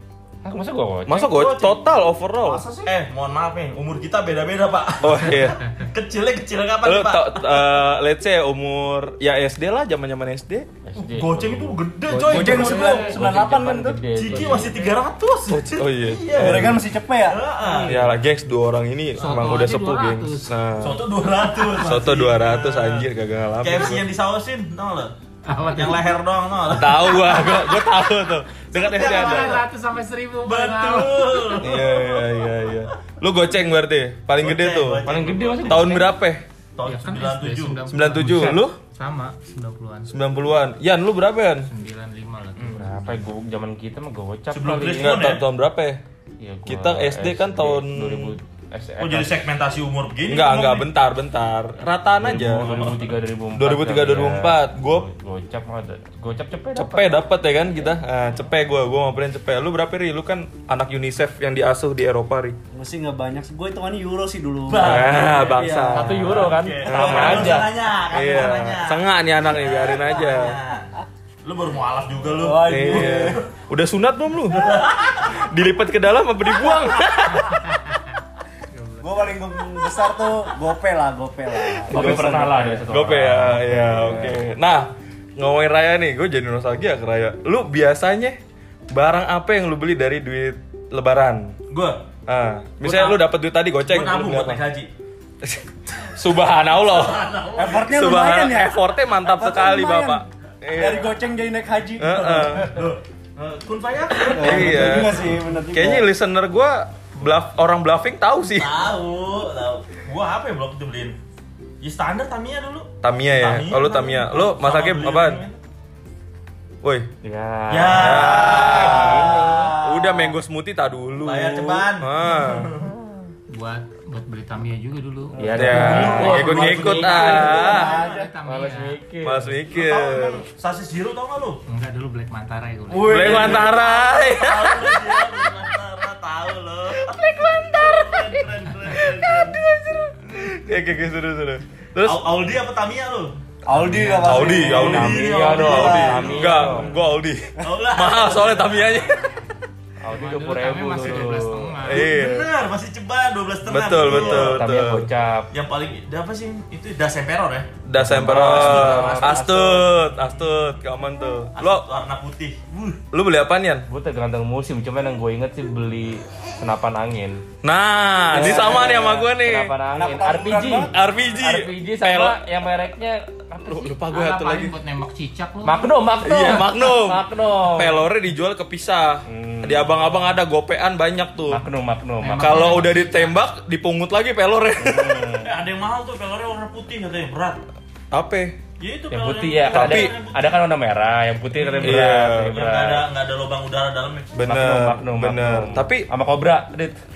Hah, Ah, masa gua goceng? Masa go total overall? Eh, mohon maaf nih, umur kita beda-beda, Pak. Oh iya. Kecilnya kecil kapan, Lu nih, Pak? tau, eh, let's say umur ya SD lah, zaman-zaman SD. SD. Goceng itu gede, coy. Goceng sebelum. sembilan- 98 kan tuh. Gede, Ciki gede. masih 300. Oh, oh iya. Gorengan masih cepet ya? Heeh. Ya lah, gengs dua orang ini Soto emang udah aja sepuh, 200. gengs. Nah, Soto 200. soto 200 anjir kagak ngalamin. KFC gua. yang disausin, tau lo? Apa Yang leher doang, tau lo? Tahu gua, gua, gua tahu tuh. Dekat SD ada. 100 sampai 1000 Betul. Iya iya iya iya. Lu goceng berarti paling gede Goceng, tuh. goceng. Paling gede masa gua Tahun goceng? berapa? Tahun Ya kan SD 97. 97. Lu Sama 90-an. 90-an. Yan, lu berapa, Yan? 95 lah. Hmm. Berapa ya? Gua- zaman kita mah gocap Sebelum kali. Grace Enggak Mon, tahun, ya? tahun berapa ya? Ya, gua Kita SD kan tahun 2000 SD. Oh, jadi segmentasi umur begini. Enggak, ngomong enggak, nih. bentar, bentar. Rataan aja. 2003 2003, 2004. 2004. Gua- kan, iya. gocap mah ada. Gocap cepet Cepe dapat ya kan kita? Ah, cepe gua, gua mau pengen cepe. Lu berapa, Ri? Lu kan anak UNICEF yang diasuh di Eropa, Ri. Gua sih nggak banyak sih. Gua hitungannya euro sih dulu. Ah, bangsa. Satu euro kan? Sama aja. kan? Iya. Sengak nih anak nih, biarin aja. Lu baru mualaf juga lu. Iya. Udah sunat belum lu? Dilipat ke dalam apa dibuang? Gua paling besar tuh gope lah, gope lah. Tapi pernah lah ada satu. Gope ya, ya oke. Nah, ngomongin Raya nih, gue jadi nostalgia ke Raya. Lu biasanya barang apa yang lu beli dari duit lebaran? Gua, Ah, misalnya lu dapat duit tadi goceng. gua nabung lu beli buat naik apa? haji. Subhanallah. Effortnya lumayan Subhanallah. ya. Effortnya mantap Effortnya sekali, lumayan. Bapak. Iya. Dari goceng jadi naik haji. Heeh. Eh, Kun saya Eh, bener Iya. juga sih, bener juga. Iya. Kayaknya listener gua bluff, orang bluffing tahu sih. tahu, tahu. Gua apa ya belum dibeliin? Ya standar Tamiya dulu. Tamia ya. Tamiya, kan Oh, lu Tamia. Lu Sama Mas Hakim beliin apaan? Woi, Ya. Ya. udah mango smoothie tak dulu. Bayar ceban. Ah. Buat buat beli Tamiya juga dulu. Ya, Ya, ngikut-ngikut ah. Beli Tamiya. Males mikir. Mas mikir. Tahu kan, Sasis Zero tau gak lu? Enggak dulu Black Mantara ya gue. beli. Black Mantara. Tahu lu dia, Black Mantara, tahu lu. Black Mantara. Ya kayak gitu seru seru. Terus Audi apa Tamiya lu? Aldi lah pasti. Audi, Audi. Iya, Tamiya dong. Audi. Tamiya. Enggak, gua Audi. Aula. Mahal soalnya Tamianya. Audi Zaman dulu 20 Tamiya ribu masih 12,5. Iya. Bener, masih ceban 12 tengah. Betul, dulu. betul. Tamiya gocap. Yang paling apa sih? Itu Das Emperor ya? Das Emperor, astut, astut, keaman tuh. Lo, warna putih. Wuh. lu beli apaan Yan? Gue tergantung musim, cuman yang gue inget sih beli senapan angin. Iya. Nah, ini sama nih sama gue nih. Senapan angin, Kenapa RPG. bukan banget? RPG, RPG sama yang mereknya Aduh, lupa gue Alah, satu paling lagi. buat nembak cicak lu. Magnum, Magnum. Iya, Magnum. Hmm. Magnum. Pelore dijual kepisah. Di abang-abang ada gopean banyak tuh. Magnum, Magnum. Magnum. Kalau udah ditembak, dipungut lagi pelore. Eh, ada yang mahal tuh pelornya warna putih katanya berat. Apa? Ya itu Yang pelor putih ya, kan Tapi- ada, ada kan warna merah, yang putih kan Iya. berat, yang Yang berat. nggak ada nggak ada lubang udara dalamnya. Bener, bener. Tapi sama kobra, dit.